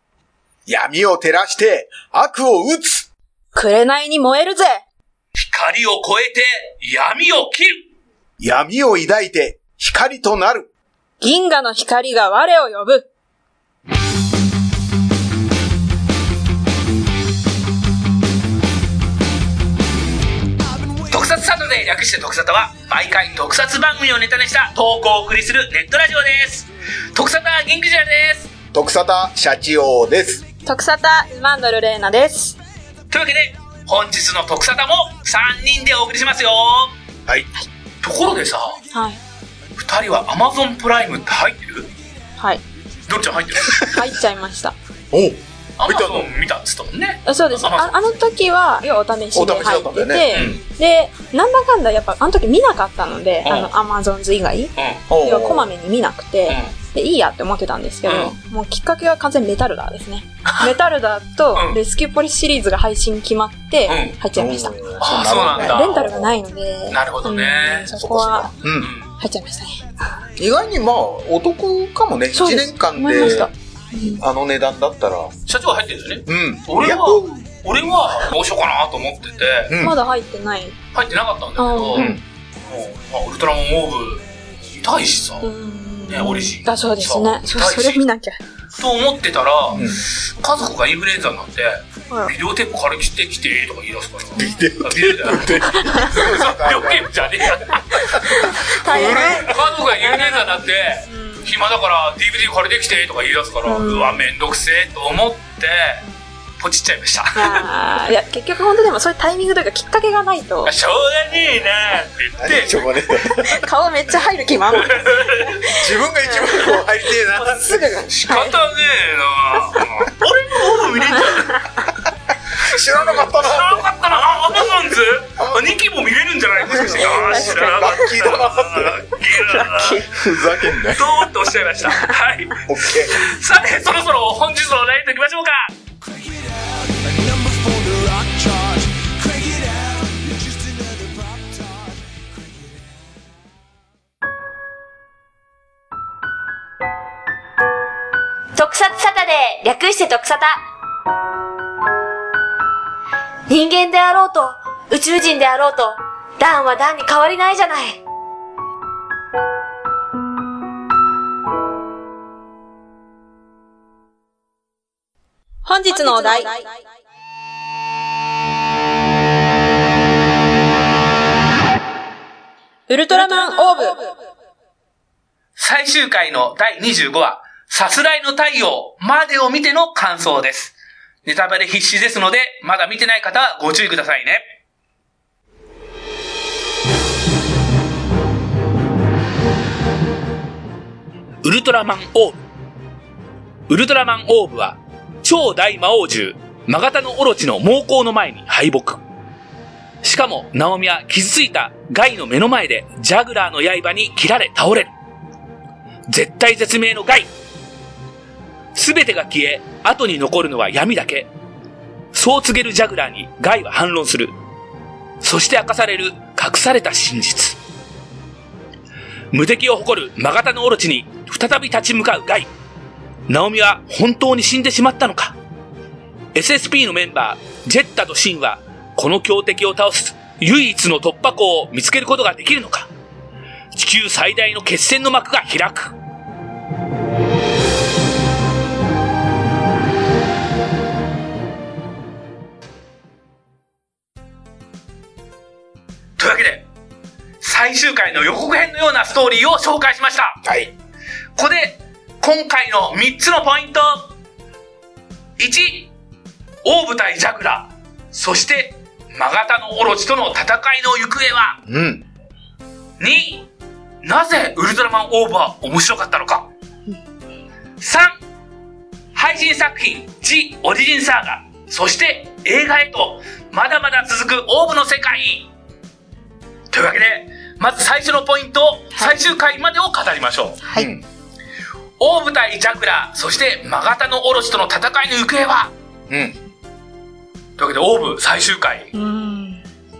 闇を照らして悪を打つ紅に燃えるぜ光を超えて闇を切る闇を抱いて光となる銀河の光が我を呼ぶ特撮サタで略して特サタは毎回特撮番組をネタにした投稿をお送りするネットラジオです特サタ銀クジラです徳沙汰社長です。特撮タイマンドルレーナです。というわけで本日の特サタも3人でお送りしますよはい。ところでさはい。 2人は Amazon プライムって入ってるはい。どっちゃん入ってる入っちゃいました。お見たの Amazon 見たっつったもんねそうです。あ Amazon あの時は、要はお試しでお試しだ入ったんっだよてて、ねで、なんだかんだやっぱあの時見なかったので、うんあの、アマゾンズ以外、うんお要はこまめに見なくて、うで、いいやって思ってたんですけど、もうきっかけは完全にメタルダーですね。 メタルダーとうんレスキューポリスシリーズが配信決まってうん、入っちゃいました。レあそうなんだンタルがないので、なるほどねうんそこはうん。ん入っちゃいましたね。意外にまあ、お得かもね。そう1です年間思いましでた、あの値段だったら。社長は入ってるよねうん。俺やっは俺はどうしようかなと思っててうんまだ入ってない。入ってなかったんだけど、あーもううんまあ、ウルトラマンオーブ見たいしさ、うんねオリジンだそうですね。そそうう大事それ見なきゃ。と思ってたら、うん家族がインフルエンザになってはビデオテープ借りてきてとか言い出すからビデオテープって。 ビデオテープじゃねえや大変。家族がインフルエンザになってうん暇だから DVD 借りてきてとか言い出すから、ううんわめんどくせえと思ってポチっちゃいました、あーいや、結局本当でもそういうタイミングというかきっかけがない としょうがねえなって言っ何て しょうがねえ。顔めっちゃ入る気満々。自分が一番こう入りてえな。すぐ。仕方ねえな 俺のオーブ見れちゃう知らなかった知な。らなかったなあアマゾンズあニキも見れるんじゃないもしかしてあー知らなかラっッキーただな。ラッキーだなふざけんなよ。ドーンとおっしゃいましたはいオッケさてそろそろ本日のお題といきましょうか Numbers for the rock charge. Crank it out. It's just another pop tart. 特撮サタで略して特サタ。人間であろうと、宇宙人であろうと、ダンはダンに変わりないじゃない。 本日のお題。ウルトラマンオーブ。最終回の第25話、さすらいの太陽までを見ての感想です。ネタバレ必至ですので、まだ見てない方はご注意くださいね。ウルトラマンオーブ。ウルトラマンオーブは、超大魔王獣、マガタのオロチの猛攻の前に敗北。しかも、ナオミは傷ついたガイの目の前で、ジャグラーの刃に切られ倒れる。絶対絶命の害すべてが消え、後に残るのは闇だけ。そう告げるジャグラーにガイは反論する。そして明かされる隠された真実。無敵を誇るマガタのオロチに再び立ち向かうガイ。ナオミは本当に死んでしまったのか ?SSP のメンバー、ジェッタとシンは、この強敵を倒す唯一の突破口を見つけることができるのか地球最大の決戦の幕が開く。というわけで、最終回の予告編のようなストーリーを紹介しました。ー。はい。ここで、今回の3つのポイント。1、大舞台ジャグラー、そして、マガタのオロチとの戦いの行方はうん。 2なぜウルトラマンオーブは面白かったのか3配信作品「ジ・オリジンサーガ」そして映画へとまだまだ続くオーブの世界というわけでまず最初のポイント最終回までを語りましょうはいうん大舞台ジャグラーそしてマガタのオロチとの戦いの行方はうん。というわけでオーブ最終回うん。